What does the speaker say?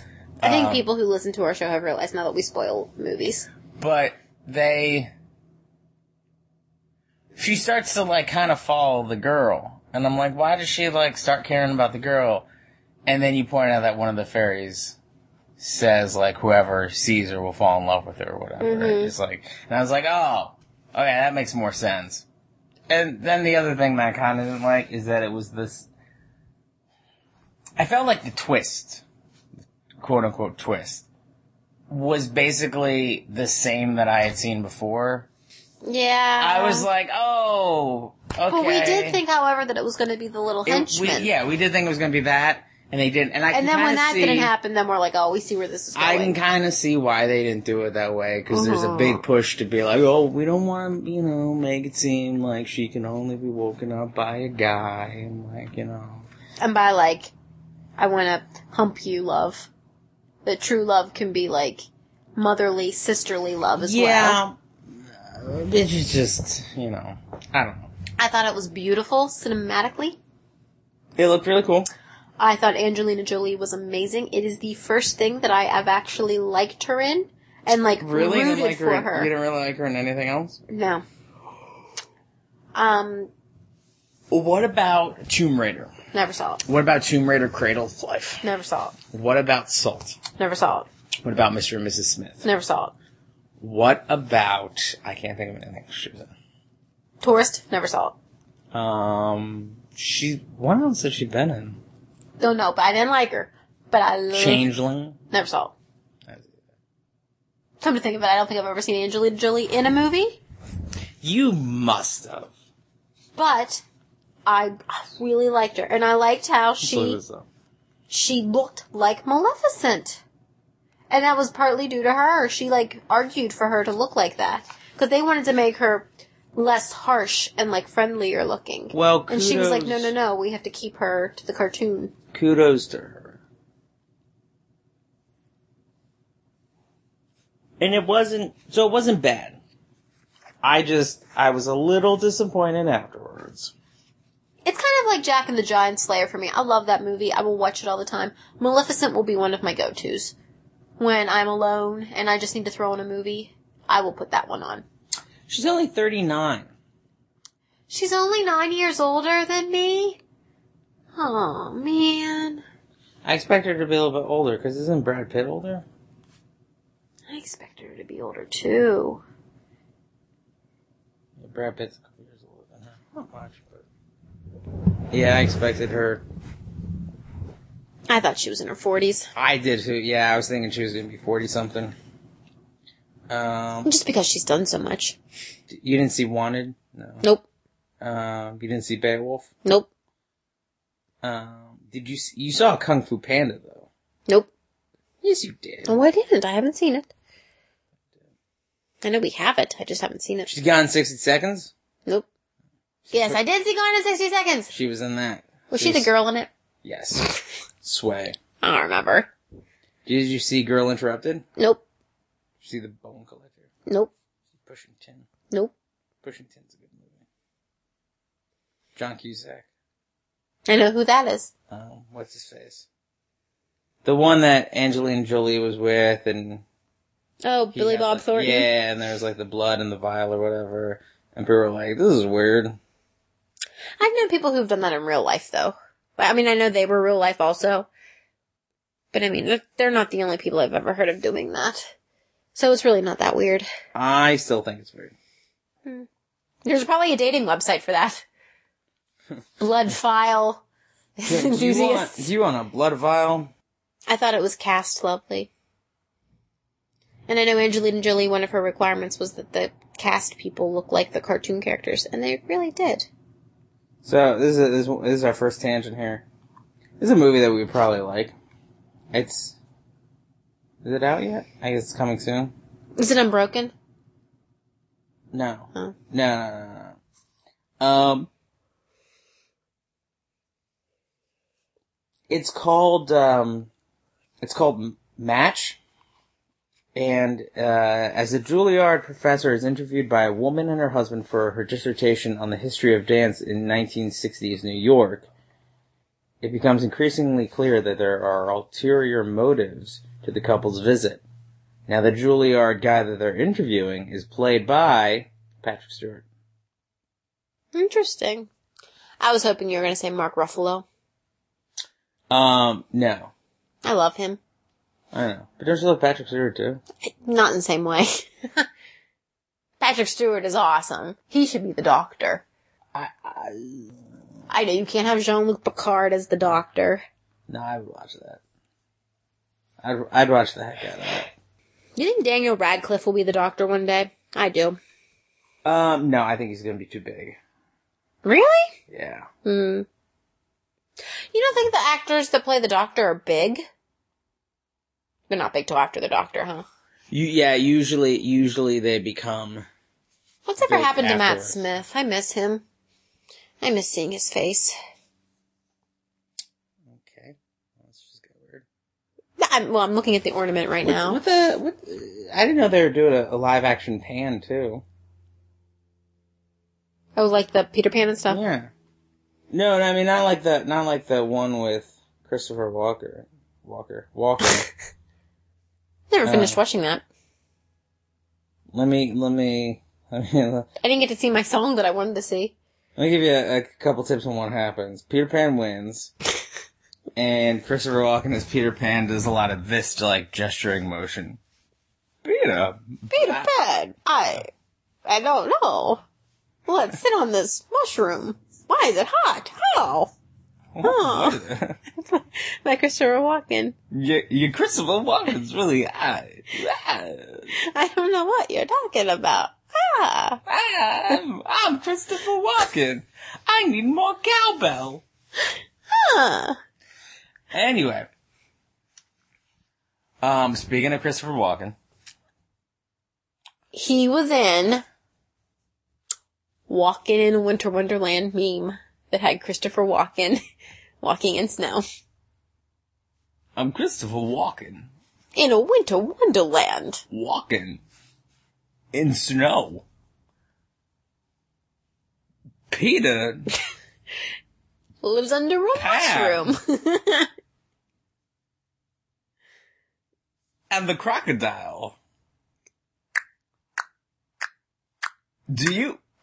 I think people who listen to our show have realized now that we spoil movies. but they she starts to like kind of follow the girl and i'm like why does she like start caring about the girl and then you point out that one of the fairies says like whoever sees her will fall in love with her or whatever it's like and i was like oh okay that makes more sense and then the other thing that i kind of didn't like is that it was this i felt like the twist quote unquote twist was basically the same that I had seen before. Yeah, I was like, oh, okay. Uh-huh. But we did think, however, that it was going to be the little It- we- henchman. yeah, we did think it was going to be that, and they didn't. And I And can then when kinda that see, didn't happen, then we're like, oh, we see where this is going. I can kind of see why they didn't do it that way because there's a Uh-huh. big push to be like, oh, we don't want to, you know, make it seem like she can only be woken up by a guy and like, you know. and by like, I want to hump you, love. That true love can be like motherly, sisterly love as well. uh, this is just, you know, I don't know. I thought it was beautiful cinematically. It looked really cool. I thought Angelina Jolie was amazing. It is the first thing that I have actually liked her in, and like Really, You rooted didn't like for her. her. You didn't really like her in anything else. No. Um, What about Tomb Raider? never saw it. What about Tomb Raider Cradle of Life? Never saw it. What about Salt? Never saw it. What about Mr. and Mrs. Smith? Never saw it. What about I can't think of anything she was Tourist, never saw it. in. Um she what else has she been in? Don't know, but I didn't like her. But I love Changeling? never saw it. Come to think of it, I don't think I've ever seen Angelina Jolie in a movie. You must have. But I really liked her, and I liked how Blew she this up. she looked like Maleficent, and that was partly due to her. She like argued for her to look like that because they wanted to make her less harsh and like friendlier looking. Well, and she was like, "No, kudos- no, no, we have to keep her to the cartoon." Kudos to her. And it wasn't so it wasn't bad. I just I was a little disappointed afterwards. It's kind of like Jack and the Giant Slayer for me. I love that movie. I will watch it all the time. Maleficent will be one of my go-tos. When I'm alone and I just need to throw in a movie, I will put that one on. She's only thirty nine. She's only nine years older than me. Oh man. I expect her to be a little bit older because isn't Brad Pitt older? I expect her to be older too. Yeah, Brad Pitt's a couple years older than her. Not much, but yeah, I expected her. I thought she was in her forties. I did too. Yeah, I was thinking she was gonna be forty something. Um, Just because she's done so much. you didn't see Wanted, no. Nope. Um, you didn't see Beowulf. Nope. Um, Did you s- you saw Kung Fu Panda though? Nope. Yes, you did. Oh, I didn't. I haven't seen it. I know we have it. I just haven't seen it. She's gone sixty seconds. Nope. Yes, I did see Gone in 60 Seconds. She was in that. Was she the girl in it? Yes. Sway. I don't remember. Did you see Girl Interrupted? Nope. See the Bone Collector. Nope. Pushing Tin. Nope. Pushing Tin's a good movie. John Cusack. I know who that is. Um, what's his face? The one that Angelina Jolie was with, and Oh, he Billy had, Bob like- Thornton. Yeah, and there was like the blood and the vial or whatever, and people were like, "This is weird." I've known people who've done that in real life, though. But I mean, I know they were real life also. But I mean, they're- they're not the only people I've ever heard of doing that. So it's really not that weird. I still think it's weird. There's probably a dating website for that. Blood file. do, you want, enthusiasts. do you want a blood vial? I thought it was cast lovely. And I know Angelina Jolie, one of her requirements was that the cast people look like the cartoon characters, and they really did. So this is this, is- this is our first tangent here. This is a movie that we would probably like. It's is it out yet? I guess it's coming soon. Is it Unbroken? No, Oh. no, no, no, no. Um, it's called um, it's called M- Match. And uh, as a Juilliard professor is interviewed by a woman and her husband for her dissertation on the history of dance in 1960s New York, it becomes increasingly clear that there are ulterior motives to the couple's visit. Now, the Juilliard guy that they're interviewing is played by Patrick Stewart. Interesting. I was hoping you were going to say Mark Ruffalo. Um, no, I love him. I don't know, but don't you love Patrick Stewart too? Not in the same way. Patrick Stewart is awesome. He should be the doctor. I, I I know you can't have Jean Luc Picard as the doctor. no, I would watch that. I'd I'd watch the heck out of that. You think Daniel Radcliffe will be the doctor one day? I do. Um, no, I think he's gonna be too big. Really? Yeah, Hmm. You don't think the actors that play the doctor are big? They're not big till after the doctor, huh? you yeah. Usually, usually they become. What's ever Big happened to Matt afterwards. Smith? I miss him. I miss seeing his face. Okay, that's just got weird. I'm, well, I'm looking at the ornament right now. What the what? I didn't know they were doing a, a live action pan too. Oh, like the Peter Pan and stuff? Yeah. No, no, I mean not like the not like the one with Christopher Walker, Walker, Walker. Never Uh. finished watching that. let me let me let me let I didn't get to see my song that I wanted to see. me give you a, a couple tips on what happens. Peter Pan wins, and Christopher Walken as Peter Pan does a lot of this like gesturing motion. Beat up. Peter Pan! I, I don't know. Let's sit on this mushroom. Why is it hot? How? Oh, Huh. By Christopher Walken. your, your Christopher Walken's really hot. Ah, I don't know what you're talking about. Ah. I'm, I'm Christopher Walken. I need more cowbell. Huh. Anyway. Um, speaking of Christopher Walken, He was in Walking in Winter Wonderland meme that had Christopher Walken walking in snow. I'm Christopher Walken. In a winter wonderland. Walken. In snow. Peter. Lives under a Pan. mushroom. and the crocodile. Do you